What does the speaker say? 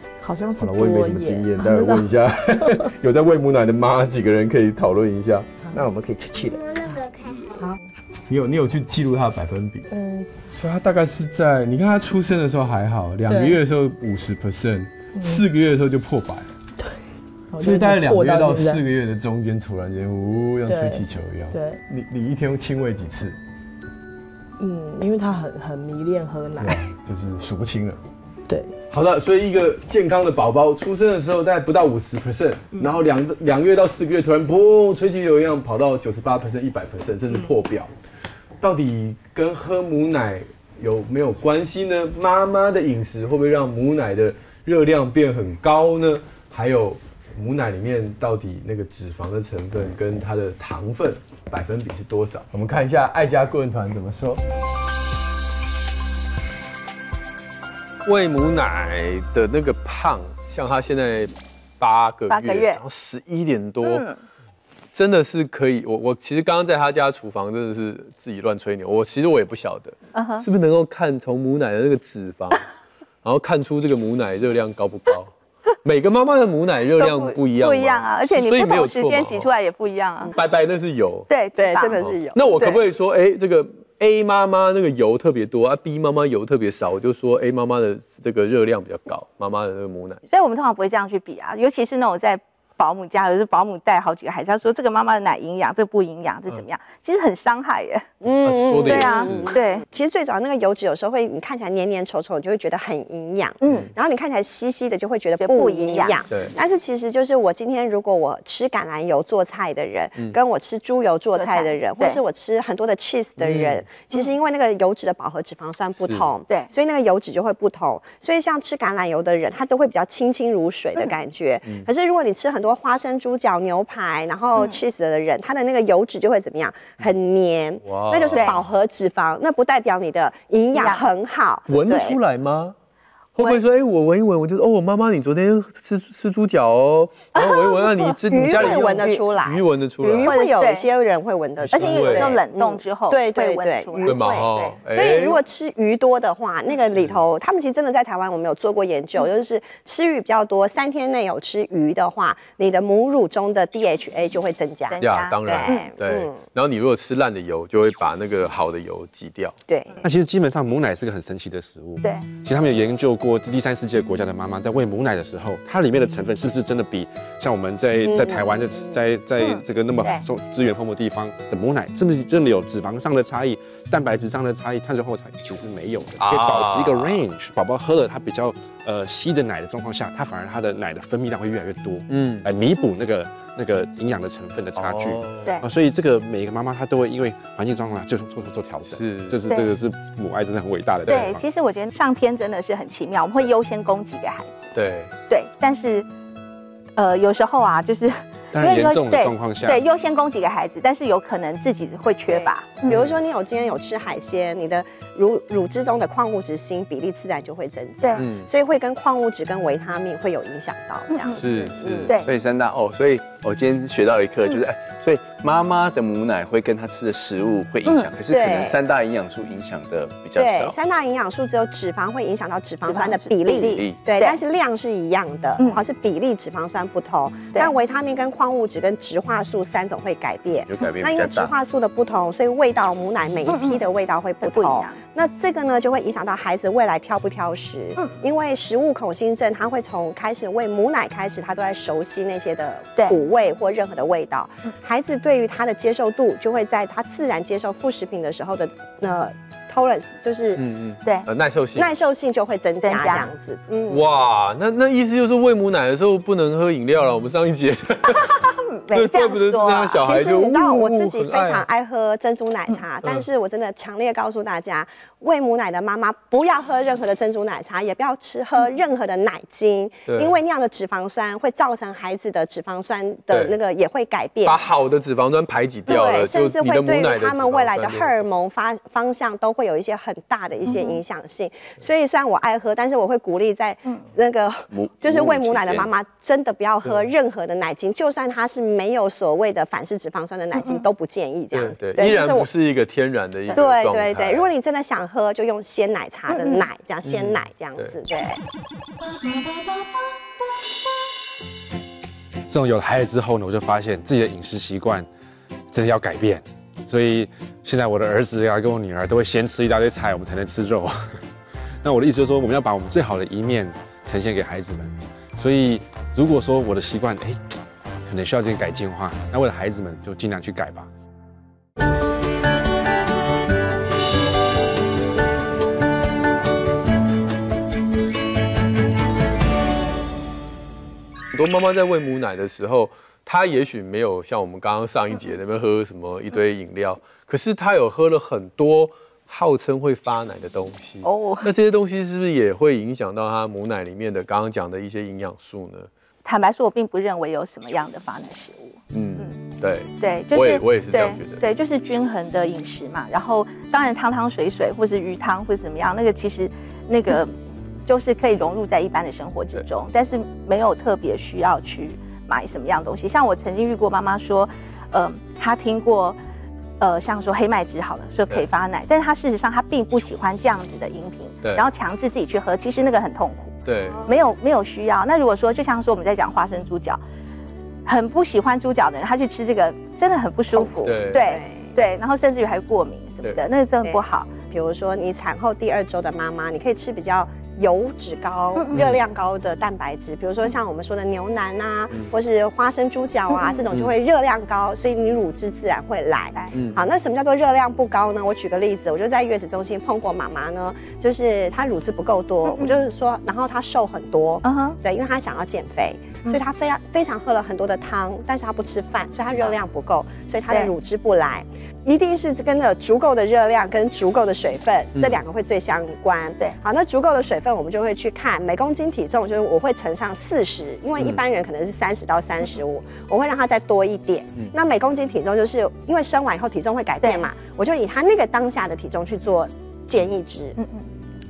好像是好了，我也没什么耶经验，待会问一下 有在喂母奶的妈几个人可以讨论一下。那我们可以出去气了。你有你有去记录它的百分比，嗯，所以它大概是在你看它出生的时候还好，两个月的时候五十 percent，四个月的时候就破百，对。所以大概两个月到四个月的中间，突然间呜，像吹气球一样。对，你你一天亲喂几次？嗯，因为他很很迷恋喝奶，，就是数不清了。对，好的，所以一个健康的宝宝出生的时候大概不到五十 percent，然后两两个月到四个月突然嘣吹气球一样跑到九十八 percent、一百 percent，甚至破表，到底跟喝母奶有没有关系呢？妈妈的饮食会不会让母奶的热量变很高呢？还有母奶里面到底那个脂肪的成分跟它的糖分百分比是多少？我们看一下爱家顾问团怎么说。喂母奶的那个胖，像他现在八个月，八个月然后十一点多，嗯，真的是可以。我我其实刚刚在他家厨房真的是自己乱吹牛，我其实我也不晓得，嗯是不是能够看从母奶的那个脂肪，然后看出这个母奶热量高不高？每个妈妈的母奶热量不一样吗，不一样啊，而且你所以不同有错嘛间挤出来也不一样啊。白白那是油，对对，真的是有。那我可不可以说，哎，这个 A 妈妈那个油特别多啊，B 妈妈油特别少，我就说 A 妈妈的这个热量比较高，妈妈的那个母奶。所以我们通常不会这样去比啊，尤其是那种在保姆家，或者是保姆带好几个孩子，他说这个妈妈的奶营养，这个不营养，这怎么样？其实很伤害耶。嗯说的也对啊，，对，其实最主要那个油脂有时候会，你看起来黏黏稠稠，你就会觉得很营养。嗯，然后你看起来稀稀的，就会觉得不营养。对但是其实就是我今天如果我吃橄榄油做菜的人，跟我吃猪油做菜的人，或是我吃很多的 cheese 的人，其实因为那个油脂的饱和脂肪酸不同，对所以那个油脂就会不同。所以像吃橄榄油的人，他都会比较清清如水的感觉。可是如果你吃很多花生、猪脚、牛排，然后 cheese 的人，他的那个油脂就会怎么样？很黏，那就是饱和脂肪，那不代表你的营养很好。闻得出来吗？会不会说，哎、我闻一闻，我就说，哦，妈妈，你昨天吃吃猪脚哦，然后闻一闻，那你这 你家里用闻得出来鱼闻得出来，鱼会有一些人会闻得出来，而且有时候对冷冻之后，对对对会闻出来。鱼会吗？会哦，所以如果哎吃鱼多的话，那个里头，他们其实真的在台湾，我们有做过研究，就是吃鱼比较多，三天内有吃鱼的话，你的母乳中的 DHA 就会增加。增呀，当然对。对。嗯。然后你如果吃烂的油，就会把那个好的油挤掉。对，那其实基本上母奶是个很神奇的食物。对，其实他们有研究过第三世界国家的妈妈在喂母奶的时候，它里面的成分是不是真的比像我们在在台湾的在在这个那么资源丰富地方的母奶，是不是真的有脂肪上的差异、蛋白质上的差异、碳水化合物差异？其实没有的，可以保持一个 range。宝宝喝了它比较呃稀的奶的状况下，它反而它的奶的分泌量会越来越多，嗯，来弥补那个那个营养的成分的差距。哦。对。啊，所以这个每一个妈妈她都会因为环境状况就做做做调整，是。这是对。这个是母爱真的很伟大的地对，其实我觉得上天真的是很奇妙，我们会优先供给给孩子，对，对，但是。呃，有时候啊，就是 因为严重的对状况下，对，优先供给给孩子，但是有可能自己会缺乏。比如说你有今天有吃海鲜，你的乳乳汁中的矿物质锌比例自然就会增加，所以会跟矿物质跟维他命会有影响到这样。是是，对。所以三大哦，所以我今天学到一课，就是哎，所以妈妈的母奶会跟她吃的食物会影响，可是可能三大营养素影响的比较对，少。三大营养素只有脂肪会影响到脂肪酸的比例，比例。对，但是量是一样的，嗯。好是比例脂肪酸不同，对。但维他命跟矿物质跟植化素三种会改变。有改变那因。为植化素的不同，所以味道母奶每一批的味道会不同。那这个呢，就会影响到孩子未来挑不挑食。嗯因为食物恐新症，他会从开始喂母奶开始，他都在熟悉那些的苦味或任何的味道。孩子对于他的接受度，就会在他自然接受副食品的时候的呃 tolerance，就是嗯嗯，对，呃，耐受性。耐受性就会增加这样子。嗯，哇，那那意思就是喂母奶的时候不能喝饮料了。我们上一节 没这样说啊那个。小孩就其实你知道我自己非常爱喝珍珠奶茶，但是我真的强烈告诉大家，喂母奶的妈妈不要喝任何的珍珠奶茶，也不要吃喝任何的奶精，因为那样的脂肪酸会造成孩子的脂肪酸的那个也会改变把。好的脂肪酸排挤掉了，对，甚至会对他们未来的荷尔蒙发方向都会有一些很大的一些影响性。所以虽然我爱喝，但是我会鼓励在那个母 就是喂母奶的妈妈，真的不要喝任何的奶精，就算它是没有所谓的反式脂肪酸的奶精，都不建议这样。对对，依然不是一个天然的一对对，如果你真的想喝，就用鲜奶茶的奶，这样鲜奶这样子，对。这种有了孩子之后呢，我就发现自己的饮食习惯真的要改变。所以现在我的儿子啊，跟我女儿都会先吃一大堆菜，我们才能吃肉。那我的意思就是说，我们要把我们最好的一面呈现给孩子们。所以如果说我的习惯，哎，可能需要点改进的话，那为了孩子们，就尽量去改吧。很多妈妈在喂母奶的时候，她也许没有像我们刚刚上一节那边喝什么一堆饮料，可是他有喝了很多号称会发奶的东西。哦那这些东西是不是也会影响到他母奶里面的刚刚讲的一些营养素呢？坦白说，我并不认为有什么样的发奶食物。嗯，对，对，就是我也我也是这样对觉得对，就是均衡的饮食嘛。然后当然汤汤水水或是鱼汤或是怎么样，那个其实那个就是可以融入在一般的生活之中，但是没有特别需要去买什么样东西。像我曾经遇过妈妈说，呃，她听过。呃，像说黑麦汁好了，说可以发奶，但是她事实上她并不喜欢这样子的饮品，对然后强制自己去喝，其实那个很痛苦，对，没有没有需要。那如果说就像说我们在讲花生猪脚，很不喜欢猪脚的人，他去吃这个真的很不舒服，对对对，然后甚至于还过敏什么的，那个真的不好。比如说你产后第二周的妈妈，你可以吃比较油脂高、嗯热量高的蛋白质，比如说像我们说的牛腩啊，嗯。或是花生猪脚啊，这种就会热量高，所以你乳汁自然会来。嗯。好，那什么叫做热量不高呢？我举个例子，我就在月子中心碰过妈妈呢，就是她乳汁不够多，我就是说，然后她瘦很多，对，因为她想要减肥，所以她非常非常喝了很多的汤，但是她不吃饭，所以她热量不够，所以她的乳汁不来。一定是跟着足够的热量跟足够的水分，这两个会最相关。对好，那足够的水分我们就会去看每公斤体重，就是我会乘上四十，因为一般人可能是三十到三十五，我会让它再多一点。那每公斤体重就是因为生完以后体重会改变嘛，我就以他那个当下的体重去做建议值。嗯嗯，